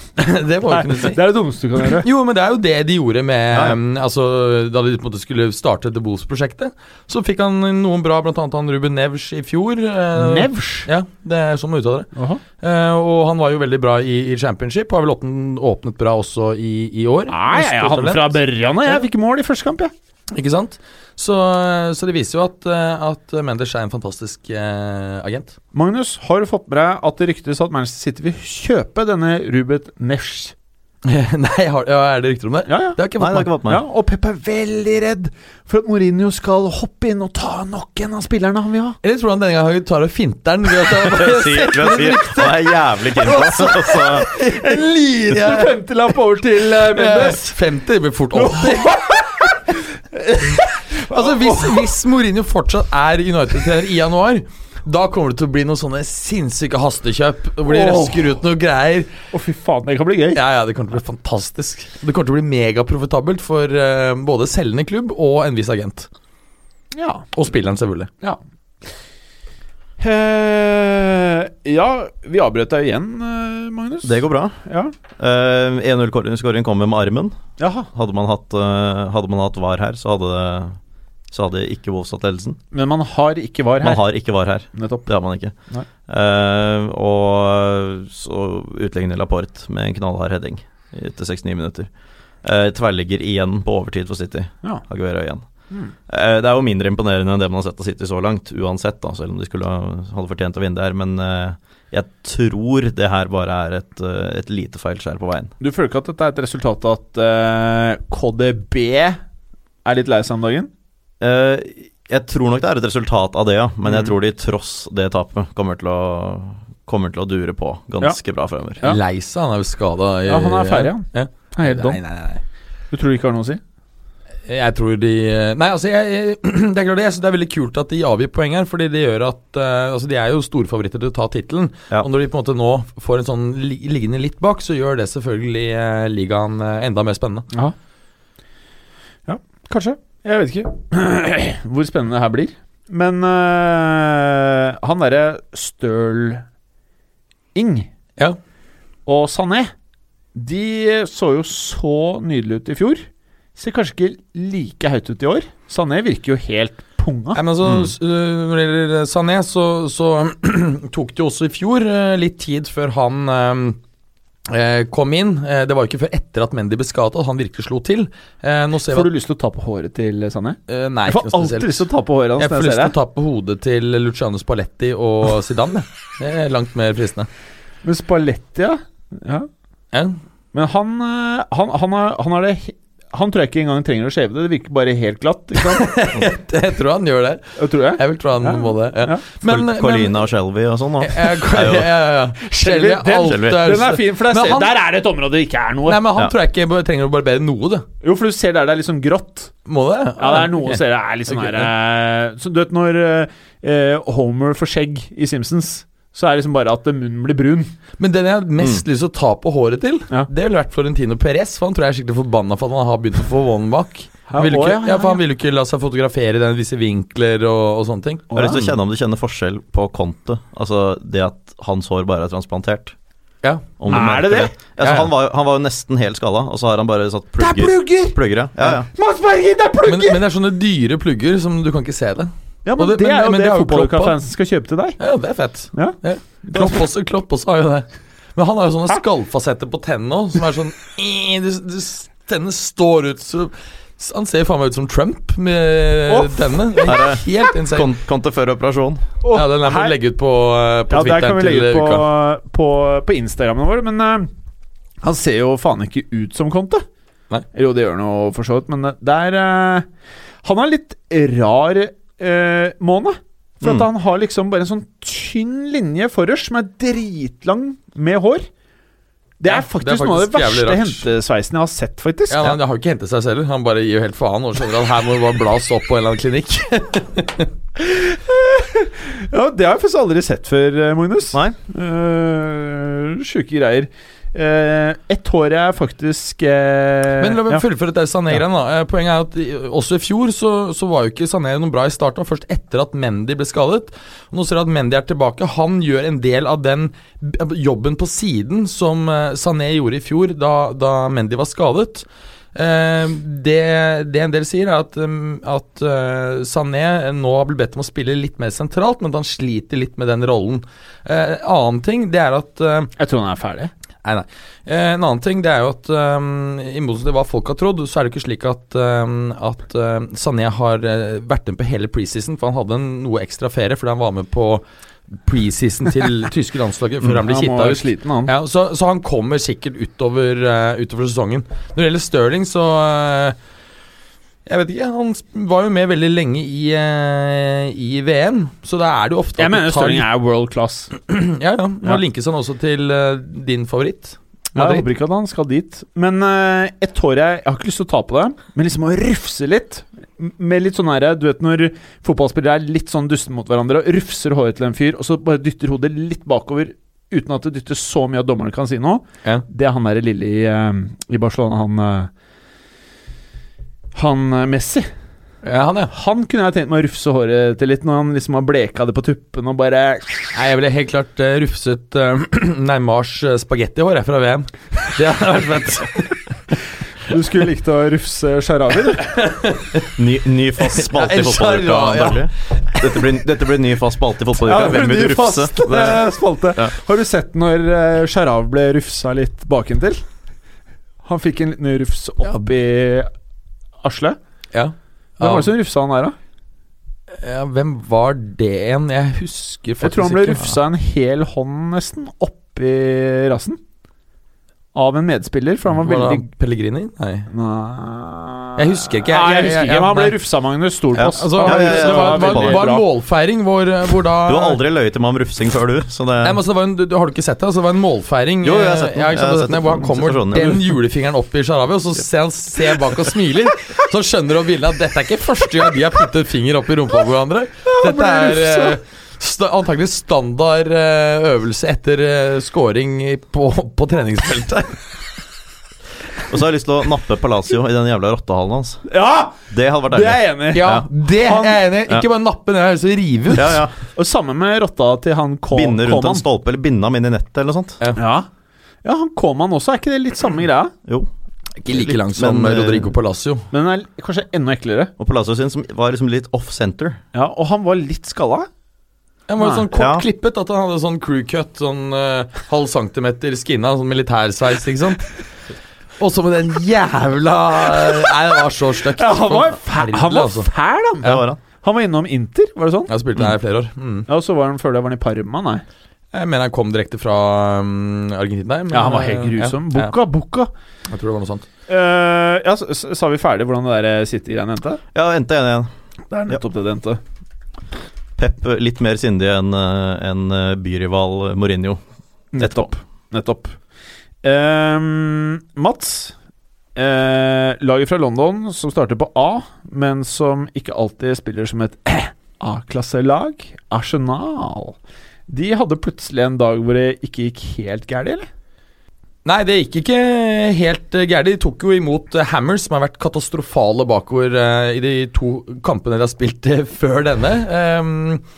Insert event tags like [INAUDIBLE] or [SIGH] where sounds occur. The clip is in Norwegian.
det må vi kunne si. det er det dummeste du kan gjøre. Jo, men det er jo det de gjorde med Ja, ja. um, Altså, Da de på en måte skulle starte The Bulls-prosjektet, så fikk han noen bra, blant annet han Ruben Nevs i fjor. eh, Nevsj. [LAUGHS] Ja, det er sånn man uttaler det. Åhå. Eh, og han var jo veldig bra i, i championship, har vel åpnet, åpnet bra også i, i år. Nei, jeg Stort hadde talent. fra Børjan, og jeg fikk mål i første kamp, jeg. Ikke sant? Så, så det viser jo at, eh, at Menders er en fantastisk eh, agent. [LAUGHS] Magnus, har du fått med deg at det ryktes at Manchester City vil kjøpe denne Rubet Nevsj? Nei, har, ja, er det rykter om det? Ja, ja. Det har ikke fått Nei, det har meg. ikke fått meg. Ja, og Pep er veldig redd for at Mourinho skal hoppe inn og ta nok en av spillerne han vil ha. Eller tror han denne gangen tar og finter den? ved at [LAUGHS] han Jeg bare sier, setter jeg [LAUGHS] sier, han er jævlig Altså, keen på oss. og så- En liten femtelapp over til eh, Mendes. 50 blir fort [LAUGHS] 80. altså, hvis, hvis Mourinho fortsatt er United-trener i januar da kommer det til å bli noen sånne sinnssyke hastekjøp hvor de Åh. røsker ut noe greier. Å, fy faen, det kan bli gøy. Ja, ja, Det kommer til å bli fantastisk. Det kommer til å bli megaprofitabelt for eh, både selgende klubb og en viss agent. Ja. Og spilleren, selvfølgelig. Ja. Eh, ja, vi avbrøt deg igjen, eh, Magnus. Det går bra. Ja. Eh, 1-0-skåringen kommer med armen. Jaha. Hadde man hatt, eh, hadde man hatt VAR her, så hadde, det, så hadde ikke Wolves tatt ledelsen. Men man har ikke var her. Man har ikke VAR her. Nettopp. Det har man ikke. Nei. Eh, og så utligner Laporte med en knallhard heading etter 69 minutter. Eh, tverrligger igjen på overtid for City. Ja. Aguero igjen. Mm. Eh, Det er jo mindre imponerende enn det man har sett av City så langt, uansett, da, selv om de skulle ha, hadde fortjent å vinne der. Men eh, jeg tror det her bare er et, eh, et lite feilskjær på veien. Du føler ikke at dette er et resultat av at eh, KDB er litt lei seg om dagen? Eh, Jeg tror nok det er et resultat av det, ja. Men Mm. jeg tror de tross det tapet kommer til å, kommer til å dure på ganske bra fremover. Ja. Lei seg, han er jo skada. Ja, han er ferdig, han. Ja. Han er helt Nei, dom. nei, nei. Du tror det ikke har noe å si? Jeg tror de Nei, altså, jeg, jeg, [CLEARS THROAT] det er klart det, jeg synes det er veldig kult at de avgir poeng her, fordi det gjør at eh, Altså, de er jo storfavoritter til å ta tittelen, Ja. og når de på en måte nå får en sånn li, liggende litt bak, så gjør det selvfølgelig eh, ligaen eh, enda mer spennende. Ja. ja, kanskje. Jeg vet ikke [CLEARS THROAT] hvor spennende det her blir. Men eh, han derre Støl-Ing Ja. og Sané, de så jo så nydelige ut i fjor. Ser kanskje ikke like høyt ut i år. Sané virker jo helt punga. Nei, men altså, s- øh, Når det gjelder Sané, så, så [CLEARS THROAT] tok det jo også i fjor eh, litt tid før han eh, eh, kom inn. Eh, Det var jo ikke før etter at Mendy ble skadet at han virkelig slo til. Eh, Nå ser Får vi at du lyst til å ta på håret til Sané? eh, Nei, Jeg ikke får noe alltid spesielt. lyst til å ta på håret hans Jeg når får jeg lyst til ser å ta på hodet til Luciano Spalletti og Zidane. jeg. Det er langt mer fristende. det. Men Spalletti, ja. ja. Ja. [LAUGHS] Men han, eh, han, han, er, han er det he- Han tror jeg ikke engang trenger å shave det. Det virker bare helt glatt. Ikke [LAUGHS] sant? Jeg tror han gjør det. Jeg tror jeg. Jeg vil tro han Ja. må det. Ja. Ja. Col- Colina og Shelby og sånn, da. [LAUGHS] Eh, Ja, ja, ja, ja. Shelby, Shelby, den- alt er- Den er fin, for der, Men ser, han- der er det et område det ikke er noe. Nei, men han Ja. tror jeg ikke bare trenger å barbere noe, det. Jo, for du ser der det er liksom grått. Må det? Ja, det er noe Ok. ser det er liksom Ok, her eh, Så du vet når eh, eh, Homer får skjegg i Simpsons, så er det liksom bare at eh, munnen blir brun. Men den jeg har Mm. mest lyst til å ta på håret til, Ja. det ville vært Florentino Perez. For han tror jeg er skikkelig forbanna for at han har begynt å få one back. Ja, Han ville å, ikke, ja, ja, ja, for han ville ikke la seg fotografere i den visse vinkler og, og sånne ting. Jeg har lyst til å kjenne om du kjenner forskjell på Conte. Altså det at hans hår bare er transplantert. Ja. Om du Er merker det det? Ja, Ja, så ja. han, var, han var jo nesten helt skalla, og så har han bare satt plugger. plugger! Plugger, ja. ja, ja. Mads Berger, det er Men, men det er sånne dyre plugger som du kan ikke se det. Ja, men Og det, det- men- er jo men det det er jo fotballfansen skal kjøpe til deg. Ja, det er fett. Ja. Klopp også, Klopp også har jo det. Men han har jo sånne skallfasetter på tennene òg, som er sånn eh, du, du, Tennene står ut så Han ser faen meg ut som Trump med Å, tennene. Det Her er er- Helt insane. Con- Conte før operasjon. Å, Ja, den der må her- du legge ut på, eh, på Ja, der kan Twitteren vi legge til ut uka. på, på, på Instagrammen vår, men eh, han ser jo faen ikke ut som Conte. Nei. Jo, det gjør han jo for så vidt, men eh, der eh, Han har en litt rar eh, måned. For Mm. at han har liksom bare en sånn tynn linje forrest som er dritlang med hår. Det Ja, er det er faktisk, noe av det faktisk jævlig verste rart. hentesveisen jeg har sett, faktisk. Ja, men Det har jo ikke hentet seg selv. Han bare gir jo helt faen og skjønner at her må du bare blas opp på en eller annen klinikk. Ja, Det har jeg faktisk aldri sett før, eh, Magnus. Nei. Uh, Sjuke greier. Eh, ett hår jeg faktisk eh, Men la meg ja. fullføre dette Sané-greiene. da. Eh, Poenget er at i- også i fjor så, så var jo ikke Sané noe bra i starten. og Først etter at Mendy ble skadet. Og nå ser du at Mendy er tilbake. Han gjør en del av den b- eh, jobben på siden som eh, Sané gjorde i fjor, da, da Mendy var skadet. Eh, det, det en del sier, er at, um, at eh, Sané nå har blitt bedt om å spille litt mer sentralt, men at han sliter litt med den rollen. Eh, annen ting, det er at eh, Jeg tror han er ferdig. Nei, nei. Eh, en annen ting det er jo at ehm, i motsetning til hva folk har trodd, så er det ikke slik at, ehm, at eh, ehm, Sané har eh, vært med på hele preseason, for han hadde en noe ekstra ferie fordi han var med på preseason [LAUGHS] til tyske landslaget før han blir var kitta jo ut. sliten, Mm, han. Ja, så, så han kommer sikkert utover, eh, utover sesongen. Når det gjelder Stirling, så eh, Jeg vet ikke. Han sp- var jo med veldig lenge i, eh, i VM, så da er det jo ofte Jeg mener Stirling ja. er world class. ja, ja. Nå Ja. linkes han også til eh, din favoritt. Ja, jeg Madrid. håper ikke at han skal dit. Men eh, et hår jeg Jeg har ikke lyst til å ta på det, men liksom å rufse litt. M- Med litt sånn her, Du vet når fotballspillere er litt sånn dusten mot hverandre og rufser håret til en fyr, og så bare dytter hodet litt bakover uten at det dytter så mye at dommeren kan si noe. Ja. Det er han derre lille i, eh, i Barcelona, han eh, Han eh, Messi. Ja, han, ja. Han kunne jeg tenkt meg å rufse håret til litt, når han liksom har bleka det på tuppen og bare Nei, jeg ville helt klart eh, rufset eh, [CLEARS THROAT] Neymars eh, spagettihår jeg, fra VM. Det hadde vært fett. Du skulle likt å rufse Sharawi, du. Ny, ny fast Ja, spalte i El fotballuka, Shaarawy, ja. Dagli. Dette, blir- dette blir ny fast spalte i fotballuka. Hvem vil du rufse? Det, [LAUGHS] spalte. Ja. Har du sett når eh, Sharaw ble rufsa litt bakentil? Han fikk en liten rufs opp i Asle. Ja. Hvem Ja. var det som rufsa han der, da? Ja, hvem var det en? Jeg husker faktisk Jeg tror han ble ikke. rufsa en hel hånd nesten oppi rassen. Av en medspiller, for han var det veldig Pellegrini? Nei. Nei Jeg husker ikke, jeg- Nei, jeg- jeg husker jeg- ikke men han ble nei. rufsa, Magnus Ja, Storpass. Altså, Ja, ja, ja, det var, det var var, veldig var bra. målfeiring hvor, eh, hvor da du har aldri løyet til meg om rufsing før, du. Så det, Nei, men altså, det var en, du, du Har du ikke sett det? Altså, det var en målfeiring Jo, jo, jeg har sett den. eh, ja, ikke sant, Jeg har du har sett sett den, Hvor han den. kommer Situasjonen, ja. den julefingeren opp i Sharawi, og så ser han ser bak og smiler. Så skjønner han bildet at dette er ikke første gang de har puttet finger opp i rumpa på hverandre. Dette er eh, sta, antakelig standard eh, øvelse etter eh, scoring i- på, på treningsfeltet. Og så har jeg lyst til å nappe Palacio i den jævla rottehalen hans. Ja! Det hadde vært Det er deilig. jeg enig i. Ja, Ja. det er jeg enig i. Ja. Ikke bare nappe ned, jeg har lyst til å rive ut. Ja, ja. Og samme med rotta til han K- Binde rundt en Kåman. stolpe, eller binde ham inn i nettet, eller noe sånt. Ja. ja, han Kåman også. Er ikke det litt samme greia? Jo. Ikke like lang Litt, som men, eh, Rodrigo Palacio. Men den er kanskje enda eklere. Og Palacio sin, som var liksom litt off center. Ja, Og han var litt skalla. Han var jo Nei. sånn kort Ja. klippet, at han hadde sånn crew cut, sånn eh, halv centimeter skinna, sånn militærsveis, ikke sant. Og så med den jævla Nei, det var så stygt. Forferdelig, han var altså. fæl, han. Det var han. Han var innom Inter, var det sånn? Jeg har spilt der i flere år. Mm. Ja, Og så var han før det var han i Parma, nei. Jeg mener han kom direkte fra um, Argentina. men, Ja, han var helt eh, grusom. Ja, Bukka, bukka. ja, jeg tror det var noe sånt. Eh, ja, så, så- sa vi ferdig hvordan det der eh, City-greiene endte? Ja, endte igjen igjen. Det er nettopp det det endte. Pep eh, litt mer sindig enn eh, enn, eh, byrival eh, Mourinho. Nettopp. Nettopp. Ehm, Mats. Eh, laget fra London som starter på A, men som ikke alltid spiller som et [CLEARS THROAT] A-klasselag. Arsenal. De hadde plutselig en dag hvor det ikke gikk helt gærent, eller? Nei, det gikk ikke helt eh, gærent. De tok jo imot eh, Hammers, som har vært katastrofale bakover eh, i de to kampene de har spilt eh, før denne. Ehm,